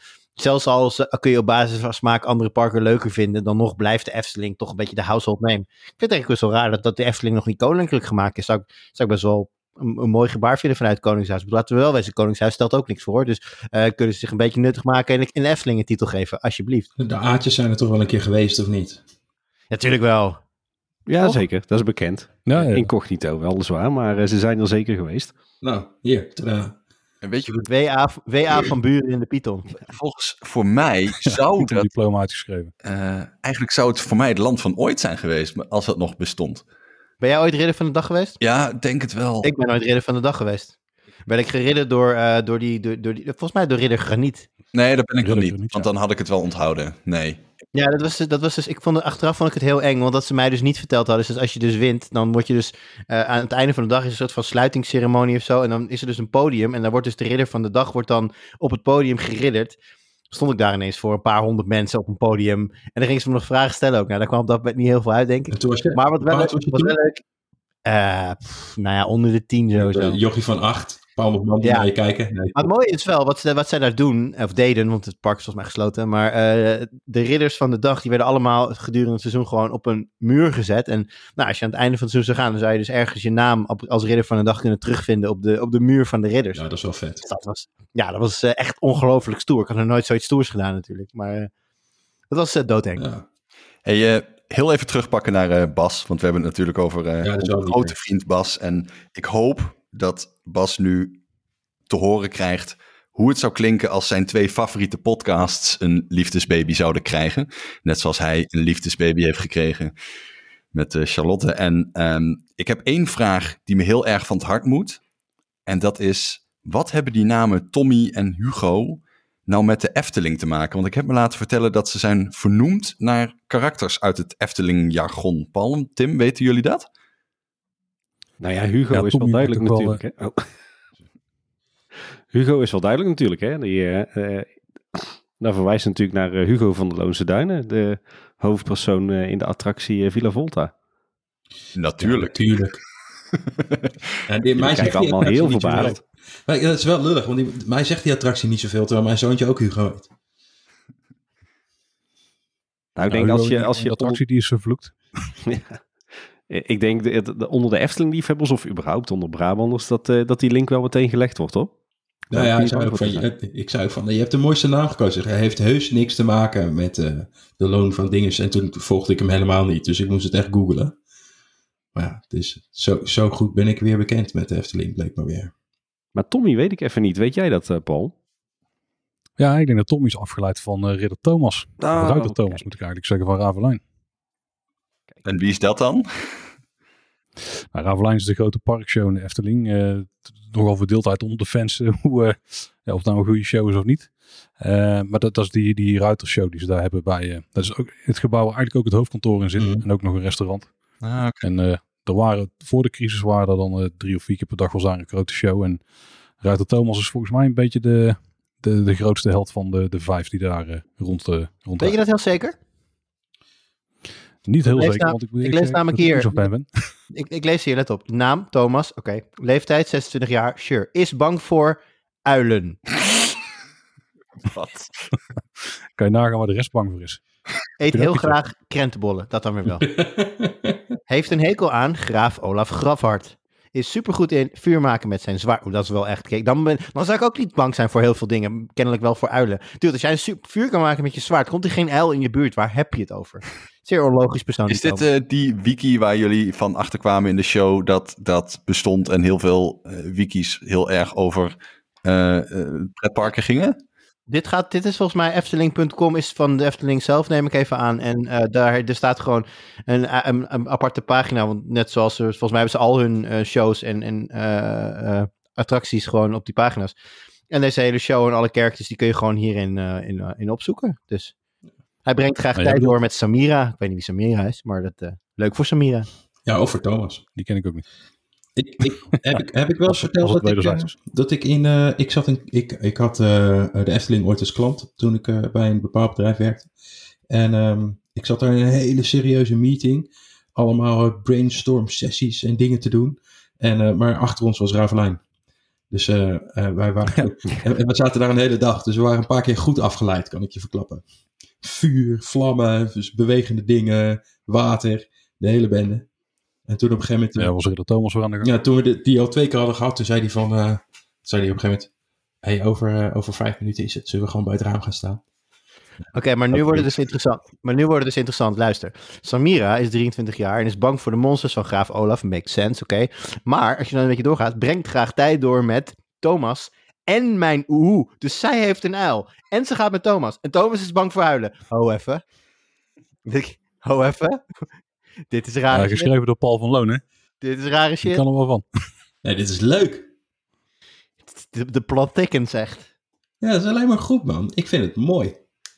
Zelfs als uh, kun je op basis van smaak andere parken leuker vinden, dan nog blijft de Efteling toch een beetje de household name. Ik vind het eigenlijk best wel raar dat, dat de Efteling nog niet koninklijk gemaakt is. Zou ik, zou ik best wel een, een, mooi gebaar vinden vanuit Koningshuis. Maar laten we wel wezen, Koningshuis stelt ook niks voor. Dus uh, kunnen ze zich een beetje nuttig maken en een Efteling een titel geven, alsjeblieft. De aardjes zijn er toch wel een keer geweest, of niet? Natuurlijk wel. Ja, zeker. Dat is bekend. Ja, ja. Incognito, weliswaar, maar uh, ze zijn er zeker geweest. Nou, hier, tada. En weet je goed? WA, WA van Buren in de Python. Volgens voor mij zou dat... een diploma uitgeschreven. Uh, eigenlijk zou het voor mij het land van ooit zijn geweest, als het nog bestond. Ben jij ooit ridder van de dag geweest? Ja, denk het wel. Ik ben ooit ridder van de dag geweest. Ben ik geridderd door, uh, door, die, door, door die, volgens mij door ridder Graniet. Nee, dat ben ik wel niet, want dan had ik het wel onthouden. Nee. Ja, dat was, dat was dus, ik vond het, achteraf vond ik het heel eng, want dat ze mij dus niet verteld hadden, is dat als je dus wint, dan word je dus, uh, aan het einde van de dag is een soort van sluitingsceremonie of zo, en dan is er dus een podium, en dan wordt dus de ridder van de dag, wordt dan op het podium geridderd. Stond ik daar ineens voor een paar honderd mensen op een podium, en dan gingen ze me nog vragen stellen ook. Nou, daar kwam op dat moment niet heel veel uit, denk ik. Je, maar wat wel, wat wel leuk, uh, pff, nou ja, onder de tien sowieso. Jochie van acht. Paul nog man ja. naar je kijken. Nee. Maar het mooie is wel, wat, ze, wat zij daar doen, of deden, want het park is volgens mij gesloten, maar uh, de ridders van de dag, die werden allemaal gedurende het seizoen gewoon op een muur gezet. En nou, als je aan het einde van het seizoen zou gaan, dan zou je dus ergens je naam op, als ridder van de dag kunnen terugvinden op de, op de muur van de ridders. Ja, dat is wel vet. Dus dat was, ja, dat was uh, echt ongelooflijk stoer. Ik had nog nooit zoiets stoers gedaan natuurlijk, maar uh, dat was doodeng. Ja. Hey, heel even terugpakken naar Bas, want we hebben het natuurlijk over ja, onze grote vriend Bas. En ik hoop dat Bas nu te horen krijgt hoe het zou klinken als zijn twee favoriete podcasts een liefdesbaby zouden krijgen. Net zoals hij een liefdesbaby heeft gekregen met uh, Charlotte. En um, ik heb één vraag die me heel erg van het hart moet. En dat is, wat hebben die namen Tommy en Hugo nou met de Efteling te maken? Want ik heb me laten vertellen dat ze zijn vernoemd naar karakters uit het Efteling-jargon. Paul, Tim, weten jullie dat? Nou ja, Hugo ja, is wel duidelijk natuurlijk. Wel, uh... oh. Hugo is wel duidelijk natuurlijk. Hè? Die, uh, daar verwijst natuurlijk naar uh, Hugo van de Loonse Duinen. De hoofdpersoon in de attractie Villa Volta. Natuurlijk. Ja, natuurlijk. ja, die meisje allemaal heel verbaasd. Maar dat is wel lullig, want die, mij zegt die attractie niet zoveel, terwijl mijn zoontje ook Hugo heet. Nou, ik denk Nou, als je... Als die je attractie die is vervloekt. Ja. Ik denk de, de- onder de Efteling-liefhebbers of überhaupt onder Brabanders dat, eh, dat die link wel meteen gelegd wordt, hoor. Nou ja, ik je zei ook van, je, ik zei ook van, je hebt de mooiste naam gekozen. Hij heeft heus niks te maken met eh, de loon van dinges. En toen volgde ik hem helemaal niet, dus ik moest het echt googlen. Maar ja, dus zo, zo goed ben ik weer bekend met de Efteling, bleek maar weer. Maar Tommy weet ik even niet. Weet jij dat, eh, Paul? Ja, ik denk dat Tommy is afgeleid van eh, Ridder Thomas. Ruiter oké. Thomas moet ik eigenlijk zeggen, van Ravelijn. En wie is dat dan? Nou, Ravelijn is de grote parkshow in de Efteling. Eh, nogal verdeeldheid onder de fans eh, hoe, eh, ja, of het nou een goede show is of niet. Eh, maar dat, dat is die, die ruitershow die ze daar hebben bij. eh, dat is ook het gebouw waar eigenlijk ook het hoofdkantoor in zit. Mhm. En ook nog een restaurant. Ah, oké. En eh, er waren, voor de crisis waren er dan drie of vier keer per dag was daar een grote show. En Ruiter Thomas is volgens mij een beetje de, de, de grootste held van de, de vijf die daar rond, eh rond Weet je dat heel zeker? Niet heel Ik lees zeker, want ik, ik ik lees namelijk hier- ben. Ik, ik lees hier, let op. Naam, Thomas, oké. Leeftijd, 26 jaar, sure. Is bang voor uilen. Wat? Kan je nagaan waar de rest bang voor is. Eet heel graag krentenbollen, dat dan weer wel. Heeft een hekel aan graaf Olaf Grafhart. Is supergoed in vuur maken met zijn zwaard. Oeh, dat is wel echt. Kijk, dan, ben, dan zou ik ook niet bang zijn voor heel veel dingen. Kennelijk wel voor uilen. Dude, als jij een vuur kan maken met je zwaard, komt er geen uil in je buurt. Waar heb je het over? Zeer onlogisch persoon. Is dit eh, die wiki waar jullie van achterkwamen in de show dat dat bestond en heel veel eh, wikis heel erg over eh, pretparken gingen? Dit, gaat, dit is volgens mij Efteling.com, is van de Efteling zelf, neem ik even aan. En daar er staat gewoon een, een, een aparte pagina. Want net zoals ze, volgens mij hebben ze al hun shows en, en attracties gewoon op die pagina's. En deze hele show en alle kerkjes, die kun je gewoon hierin in, in opzoeken. Dus hij brengt graag tijd door met Samira. Ik weet niet wie Samira is, maar dat, eh, leuk voor Samira. Ja, over Thomas. Die ken ik ook niet. Ik, ik, heb, ik, heb ik wel eens verteld dat ik, eh, dat ik in... eh, ik, zat in ik, ik had eh, de Efteling ooit als klant toen ik eh, bij een bepaald bedrijf werkte. En ehm, ik zat daar in een hele serieuze meeting. Allemaal brainstorm sessies en dingen te doen. En, eh, maar achter ons was Ravelijn. Dus eh, eh, wij waren... En, en we zaten daar een hele dag. Dus we waren een paar keer goed afgeleid, kan ik je verklappen. Vuur, vlammen, dus bewegende dingen, water, de hele bende. En toen op een gegeven moment... Ja, was Ridder Thomas weer aan de gang. Ja, toen we de, die al twee keer hadden gehad, toen zei hij van, eh, zei hij op een gegeven moment, hey, over, eh, over vijf minuten is het, zullen we gewoon bij het raam gaan staan? Oké, maar nu wordt het dus interessant. Maar nu wordt het dus interessant. Luister. Samira is 23 jaar en is bang voor de monsters van graaf Olaf. Makes sense, oké. Maar als je dan een beetje doorgaat, brengt graag tijd door met Thomas en mijn oehoe. Dus zij heeft een uil. En ze gaat met Thomas. En Thomas is bang voor huilen. Ho even. Ik- Ho even. Dit is Ja, rare shit. geschreven door Paul van Loon, hè? Dit is rare shit. kan er wel van. Nee, dit is leuk. De, de plot thickens echt. Ja, dat is alleen maar goed, man. Ik vind het mooi.